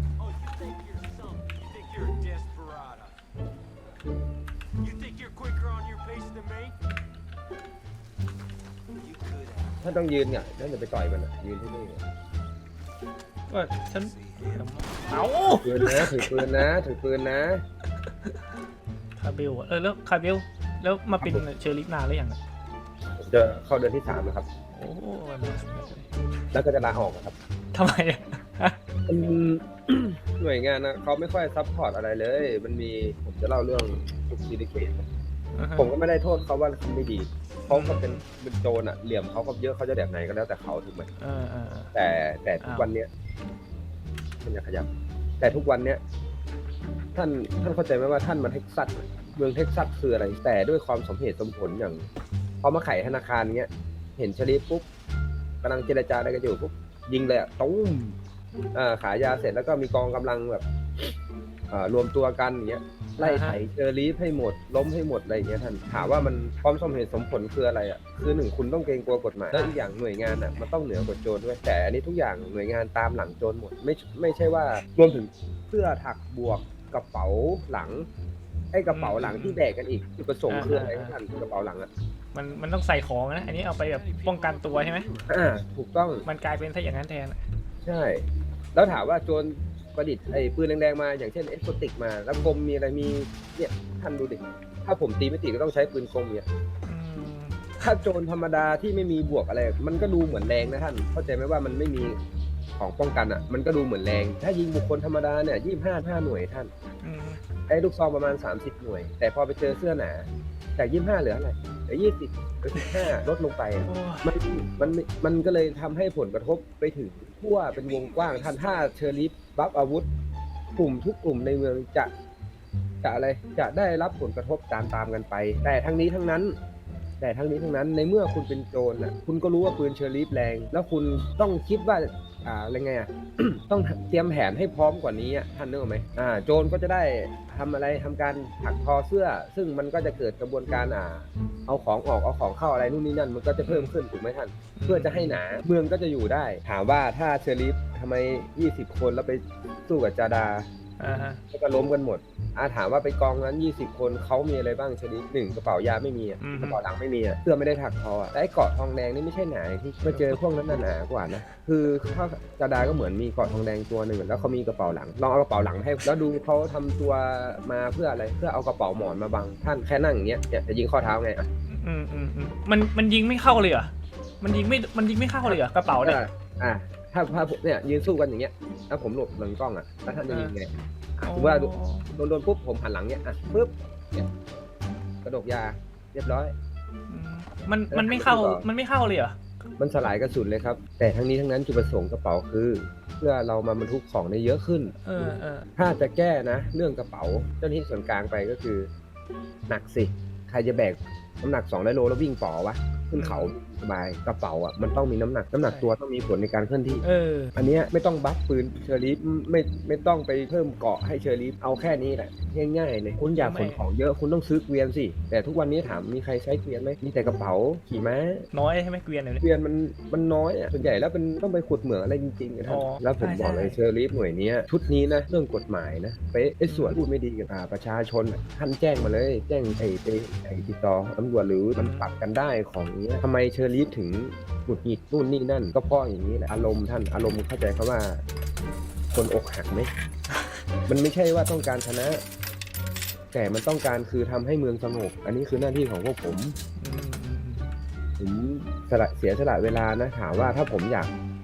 Oh, you think you're something? You think you're a desperado? You think you're quicker on your pace than me? You could have. ถ้าต้องยืนเนี่ยนั่นจะไปต่อยมันอะยืนที่นี่อะก็ฉันเอาปืนนะถือปืนนะถือปืนนะคาเบลอะเออแล้วคาเบลแล้วมาเป็นเชอร์ลิฟนานหรือยังอะผมจะเข้าเดือนที่สามแล้วครับ โอ้มันแล้วก็จะลาออกอะครับทำไมอะมันหน่วยงานนะเขาไม่ค่อยซัพพอร์ตอะไรเลย มันมีผมจะเล่าเรื่องทุกซีดิเคทผมก็ไม่ได้โทษเขาว่าเขาไม่ดีเขาก็เป็นเป็นโจรอะเหลี่ยมเขาก็เยอะเขาจะแบบไหนก็แล้วแต่เขาถูกไหมเออเออเออแต่แต่ทุกวันเนี้ยมันจะขยับ แต่ทุกวันเนี้ย ท่านท่านเข้าใจไหมว่าท่านมาเท็กซัสเมืองเท็กซัสคืออะไร แต่ด้วยความสมเหตุสมผลอย่างพอมาไขธนาคารเงี้ย เห็นชลีฟปุ๊บกำลังเจรจาอะไรกันอยู่ปุ๊บยิงเลยอะตุ้มอ่าขายยาเสร็จแล้วก็มีกองกำลังแบบอ่ารวมตัวกันอย่างเงี้ยไล่ไถเชอรีฟให้หมด ล้มให้หมดอะไรอย่างเงี้ยท่านถามว่ามันความสมเหตุสมผลคืออะไรอะคือหนึ่งคุณต้องเกรงกลัวกฎหมายแล้วอีกอย่างหน่วยงานอะมันต้องเหนือกว่าโจรด้วยแต่อันนี้ทุกอย่างหน่วยงานตามหลังโจรหมดไม่ไม่ใช่ว่ารวมถึงเสื้อถักบวก กระเป๋าหลังไอ้กระเป๋าหลังที่แบกกันอีกจุดประสงค์คืออะไรท่านกระเป๋าหลังอะมันมันต้องใส่ของนะ อันนี้เอาไปแบบป้องกันตัวใช่ไหมอ่าถูกต้องมันกลายเป็นถ้าอย่างนั้นแทนอะใช่ แล้วถามว่าโจรประดิษฐ์ไอ้ปืนแดงๆมาอย่างเช่นเอ็กโซติกมาแล้วกลมมีอะไรมีเนี่ยท่านดูดิถ้าผมตีไม่ติดก็ต้องใช้ปืนกลมเนี่ยอืมถ้าโจรธรรมดาที่ไม่มีบวกอะไร มันก็ดูเหมือนแรงนะท่านเข้าใจไหมว่ามันไม่มี ของป้องกันอะ มันก็ดูเหมือนแรง ถ้ายิงบุคคลธรรมดาเนี่ยยี่ห้าห้าหน่วยท่านอืมไอ้ลูกซองประมาณ 30 หน่วย แต่พอไปเจอเสื้อหนา จากยี่ห้าเหลืออะไรเหลือยี่สิบเหลือสิบห้าลดลงไปอะ โอ้ยมันมันมันก็เลยทำให้ผลกระทบไปถึงทั่วเป็นวงกว้างท่านถ้าเชอริฟบัฟอาวุธ กลุ่มทุกกลุ่มในเมืองจะจะอะไรจะได้รับผลกระทบตามตามๆกันไป แต่ทั้งนี้ทั้งนั้น แต่ทั้งนี้ทั้งนั้นในเมื่อคุณเป็นโจรน่ะคุณก็รู้ว่าปืนเชอรี่แรง แล้วคุณต้องคิดว่าอ่าอะไรไงอะ ต้องเตรียมแผนให้พร้อมกว่านี้อะท่านนึกออกไหมอ่าโจรก็จะได้ทำอะไรทำการถักทอเสื้อ ซึ่งมันก็จะเกิดกระบวนการอ่า เอาของออกเอาของเข้าอะไรนู่นนี่นั่นมันก็จะเพิ่มขึ้นถูกไหมท่าน เพื่อจะให้หนาเมืองก็จะอยู่ได้ ถามว่าถ้าเชอรี่ทำไม 20 คนแล้วไปสู้กับจาดา อ่าฮะก็จะล้มกันหมดอาถามว่าไปกองนั้น 20 คนเขามีอะไรบ้างชนิดหนึ่งกระเป๋ายาไม่มีอะกระเป๋าหลังไม่มีอะเสื้อไม่ได้ถักคออะแต่ไอ้เกาะทองแดงนี่ไม่ใช่หนาอย่างที่มาเจอพวกนั้นน่ะหนากว่านะคือถ้าจาดาก็เหมือนมีเกาะทองแดงตัวหนึ่งแล้วเขามีกระเป๋าหลังลองเอากระเป๋าหลังมาให้แล้วดูเขาทำตัวมาเพื่ออะไรเพื่อเอากระเป๋าหมอนมาบังท่านแค่นั่งอย่างเงี้ยเนี่ยจะยิงข้อเท้าไงอะอืมอืมอืมมันมันยิงไม่เข้าเลยเหรอมันยิงไม่มันยิงไม่เข้าเลยเหรอกระเป๋าเนี่ยอ่า ถ้าถ้าผมเนี่ยยืนสู้กันอย่างเงี้ยถ้าผมหลบหลังกล้องอะแล้วท่านจะยิงไงอะสมมติว่าอ๋อโดนโดนปุ๊บผมหันหลังเนี่ยอะปุ๊บเนี่ยกระดกยาเรียบร้อยอืมมันมันไม่เข้าแล้วก็มันไม่เข้าเลยเหรอมันสลายกระสุนเลยครับ แต่ทั้งนี้ทั้งนั้นจุดประสงค์กระเป๋าคือ เพื่อเรามาบรรทุกของได้เยอะขึ้นเออเออถ้าจะแก้นะ เรื่องกระเป๋าเจ้าหน้าที่ส่วนกลางไปก็คือ หนักสิ ใครจะแบกน้ำหนัก200โลแล้ววิ่งป่อวะขึ้นเขา สบายกระเป๋าอะมันต้องมีน้ำหนักน้ำหนักตัวต้องมีผลในการเคลื่อนที่ เออ อันเนี้ยไม่ต้องบัฟปืนเชอรี่ไม่ไม่ต้องไปเพิ่มเกาะให้เชอรี่เอาแค่นี้แหละง่ายๆเลยคุณอยากขนของเยอะคุณต้องซื้อเกวียนสิ แต่ทุกวันนี้ถามมีใครใช้เกวียนไหมมีแต่กระเป๋าขี่ม้าน้อยใช่ไหมเกวียนเนี่ยเกวียนมันมันน้อยอะส่วนใหญ่แล้วเป็นต้องไปขุดเหมืองอะไรจริงๆอะท่านอ๋อแล้วผมใช่บอกเลยใช่ เชอรี่หน่วยเนี้ยชุดนี้นะเรื่องกฎหมายนะไปไอ้ส่วนพูดไม่ดีกับอ่าประชาชนอะท่านแจ้งมาเลย แจ้งไอ้ไปไอ้ติดต่อตำรวจหรือมันปรับกันได้ของเนี้ยทำไมเชอรี่ถึงหงุดหงิดนู่นนี่นั่น ก็เพราะอย่างนี้แหละอารมณ์ท่านอารมณ์เข้าใจคำว่า คนอกหักไหมมันไม่ใช่ว่าต้องการชนะ แต่มันต้องการคือทำให้เมืองสงบอันนี้คือหน้าที่ของพวกผมอืมอืมอืมผมสละเสียสละเวลานะถามว่าถ้าผมอยาก